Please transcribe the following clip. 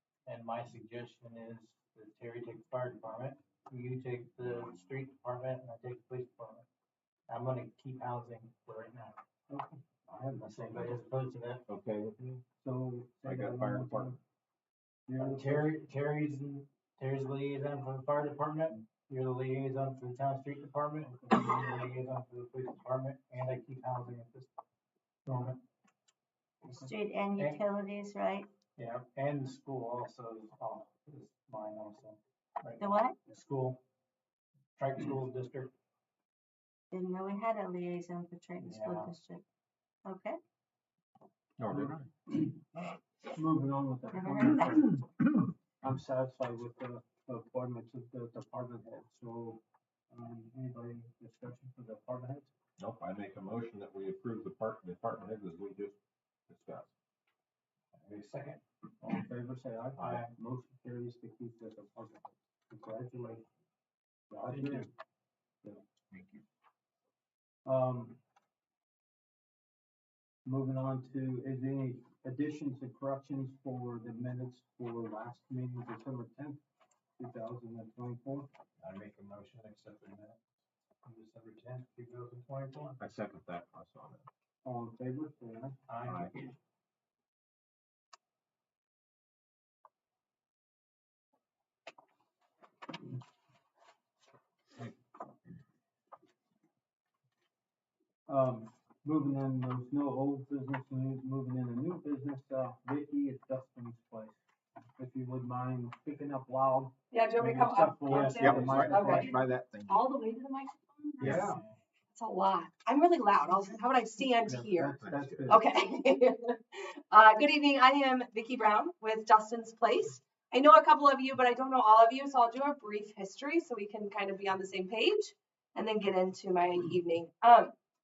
and my suggestion is that Terry take the fire department, you take the street department, and I take the police department. I'm gonna keep housing for right now, Okay, I have unless nothing, anybody is opposed to that. Okay with you? so. I anybody want got fire to- department. You're the Terry, Terry's, Terry's the liaison for the fire department, you're the liaison for the town street department, and you're the liaison for the police department, and I keep housing at this moment. Street and Okay. utilities, right? Yeah, and the school also is off, is mine also. right The now. what? The School, Triton Hmm. School District. Didn't know we had a liaison for Triton School Yeah. District. Okay, No, did I? Moving on with the Never heard that. appointments. I'm satisfied with the the appointments of the department heads, so, um, anybody discussion for the department heads? Nope, I make a motion that we approve the park, department heads as we just discussed. Wait a second. All in favor, say aye. Aye. Motion carries to keep this appointment. Congratulations. Thank you. Thank you. Um, moving on to, is there any additions or corrections for the minutes for last meeting, December tenth, two thousand and twenty-four? I make a motion accepting that on December tenth, two thousand twenty-one. I second that. I saw that. All in favor, say aye. I, Um, moving in, there's no old business, new- moving in a new business, uh, Vicky at Dustin's place. If you would mind picking up loud. Yeah, do you want me to come except up? for- up Yes, there? yeah, Yep, right- Okay. by that thing. All the way to the microphone? Yeah. That's- That's a lot. I'm really loud. I was like, how would I stand Yeah, here? that's- That's good. Okay. Uh, good evening. I am Vicki Brown with Dustin's Place. I know a couple of you, but I don't know all of you, so I'll do a brief history so we can kind of be on the same page and then get into my evening. Um,